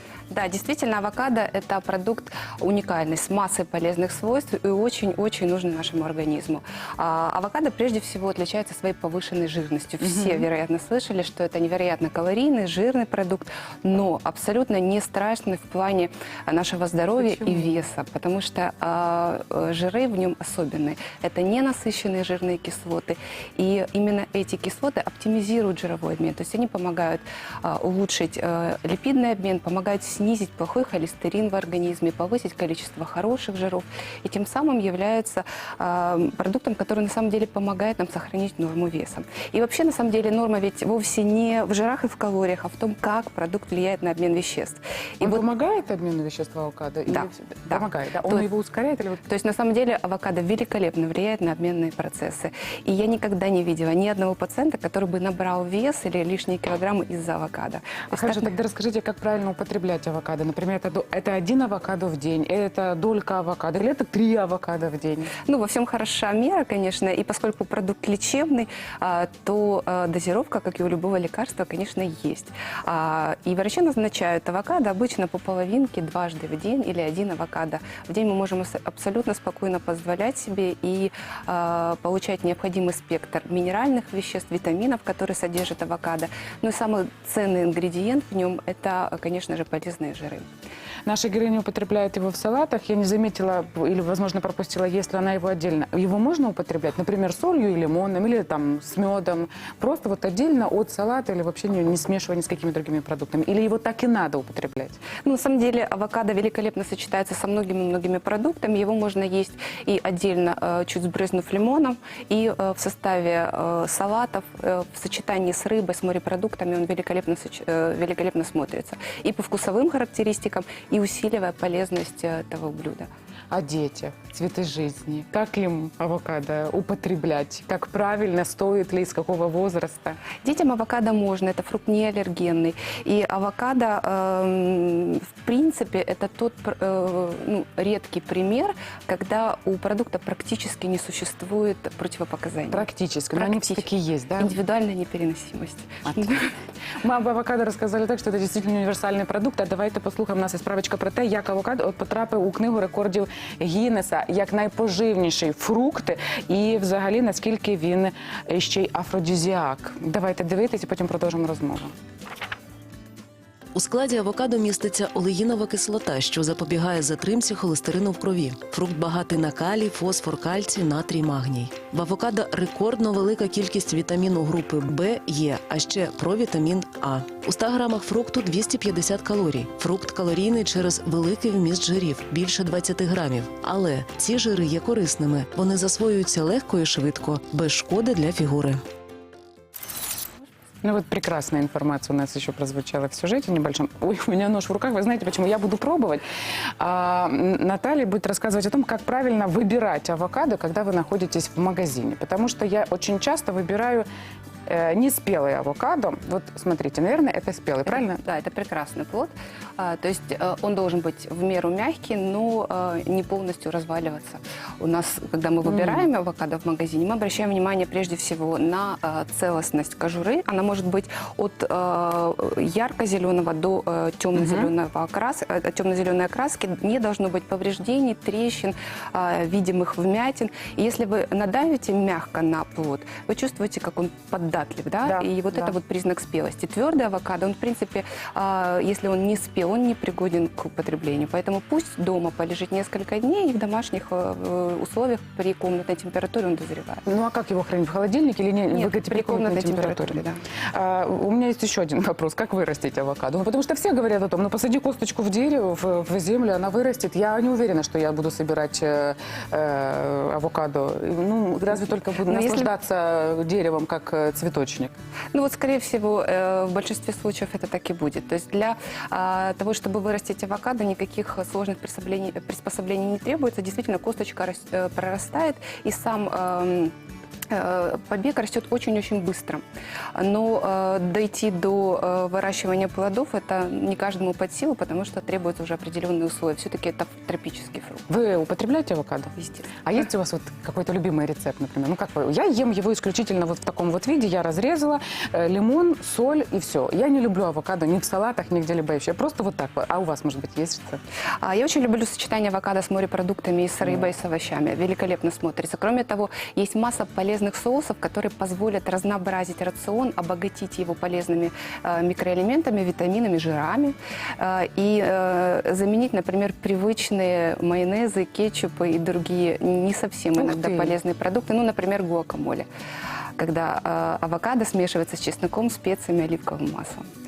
Да, действительно, авокадо – это продукт уникальный, с массой полезных свойств и очень-очень нужный нашему организму. А, авокадо прежде всего отличается своей повышенной жирностью. Все, вероятно, слышали, что это невероятно калорийный, жирный продукт, но абсолютно не страшный в плане нашего здоровья Почему? и веса, потому что а, жиры в нем особенные. Это ненасыщенные жирные кислоты, и именно эти кислоты оптимизируют жировой обмен, то есть они помогают а, улучшить э, липидный обмен, помогают снизить плохой холестерин в организме, повысить количество хороших жиров, и тем самым являются а, продуктом, который на самом деле помогает нам сохранить норму веса. И вообще, на самом деле, норма ведь вовсе не в жирах и в калориях, а в том, как продукт влияет на обмен веществ. И Он вот помогает обмену веществ авокадо? Или- Да, да. Помогает, да? Он То- его ускоряет или вот То есть на самом деле авокадо великолепно влияет на обменные процессы. И я никогда не видела ни одного пациента, который бы набрал вес или лишние килограммы из-за авокадо. А хорошо, так- тогда расскажите, как правильно употреблять авокадо. Например, это, это один авокадо в день, это долька авокадо, или это три авокадо в день? Ну, во всем хороша мера, конечно, и поскольку продукт лечебный, а, то а, дозировка, как и у любого лекарства, конечно, есть. А, И врачи назначают авокадо обычно по половинке дважды в день или один авокадо. В день мы можем абсолютно спокойно позволять себе и получать необходимый спектр минеральных веществ, витаминов, которые содержит авокадо. Ну и самый ценный ингредиент в нем – это, конечно же, полезные жиры. Наша героиня употребляет его в салатах. Я не заметила или, возможно, пропустила, если она его отдельно. Его можно употреблять, например, солью и лимоном, или там с медом. Просто вот отдельно от салата или вообще не, не смешивая ни с какими другими продуктами. Или его так и надо употреблять? Ну, на самом деле, авокадо великолепно сочетается со многими-многими продуктами. Его можно есть и отдельно, э, чуть сбрызнув лимоном, и э, в составе э, салатов, в сочетании с рыбой, с морепродуктами он великолепно, великолепно смотрится. И по вкусовым характеристикам, и усиливая полезность этого блюда о детях, цветы жизни, как им авокадо употреблять, как правильно, стоит ли, из какого возраста. Детям авокадо можно, это фрукт не аллергенный. И авокадо, э, в принципе, это тот э, ну, редкий пример, когда у продукта практически не существует противопоказаний. Практически, но они все-таки есть, да? Индивидуальная непереносимость. Отлично. Об авокадо розказали так, что это действительно универсальный продукт. А давайте послухаємо у нас і справочка про те, як авокадо э, потрапив у книгу рекордів Гіннеса як найпоживніші фрукти, і взагалі наскільки він ще й афродізіак. Давайте дивитись і потім продовжимо розмову. У складі авокадо міститься олеїнова кислота, що запобігає затримці холестерину в крові. Фрукт багатий на калій, фосфор, кальцій, натрій, магній. В авокадо рекордно велика кількість вітаміну групи Б є, а ще провітамін А. У 100 грамах фрукту 250 калорій. Фрукт калорійний через великий вміст жирів більше 20 грамів. Але ці жири є корисними. Вони засвоюються легко і швидко, без шкоди для фігури. Ну вот прекрасная информация у нас еще прозвучала в сюжете небольшом. Ой, у меня нож в руках, вы знаете почему? Я буду пробовать. А Наталья будет рассказывать о том, как правильно выбирать авокадо, когда вы находитесь в магазине. Потому что я очень часто выбираю э, не спелый авокадо. Вот смотрите, наверное, это спелый, правильно? Да, это прекрасный плод. А, то есть э, он должен быть в меру мягкий, но э, не полностью разваливаться. У нас, когда мы выбираем авокадо в магазине, мы обращаем внимание прежде всего на э, целостность кожуры. Она может быть от э, ярко-зеленого до э, темно-зеленого окраса, э, темно-зеленой окраски. Не должно быть повреждений, трещин, э, видимых вмятин. И если вы надавите мягко на плод, вы чувствуете, как он поддатлив, да? Да, И вот да. это вот признак спелости. Твердый авокадо, он, в принципе, а, если он не спел, он не пригоден к употреблению. Поэтому пусть дома полежит несколько дней, и в домашних э, условиях при комнатной температуре он дозревает. Ну а как его хранить? В холодильнике или не? Вы Нет, говорите, при комнатной температуре, да. А, у меня есть еще один вопрос. Как вырастить авокадо? Ну, потому что все говорят о том, ну посади косточку в дерево, в, в землю, она вырастет. Я не уверена, что я буду собирать э, э, авокадо. Ну, разве только буду Но если- наслаждаться деревом, как э, цветочник. Ну вот, скорее всего, э, в большинстве случаев это так и будет. То есть для а, того, чтобы вырастить авокадо, никаких сложных приспособлений, приспособлений не требуется. Действительно, косточка э, прорастает, и сам эм, э, побег растет очень-очень быстро. Но э, дойти до э, выращивания плодов это не каждому под силу, потому что требуются уже определенные условия. Все-таки это тропический фрукт, Вы употребляете авокадо? естественно. А есть у вас вот какой-то любимый рецепт, например? Ну как вы? Я ем его исключительно вот в таком вот виде. Я разрезала э, лимон, соль и все. Я не люблю авокадо ни в салатах, ни где-либо еще. Я просто вот так. А у вас, может быть, есть рецепт? А Я очень люблю сочетание авокадо с морепродуктами и с рыбой, и с овощами. Великолепно смотрится. Кроме того, есть масса полезных соусов, которые позволят разнообразить рацион, обогатить его полезными э, микроэлементами, витаминами, жирами э, и э, заменить, например, привычные майонезы, кетчупы и другие не совсем иногда полезные продукты. Ну, например, гуакамоле, когда э, авокадо смешивается с чесноком, специями, оливковым маслом.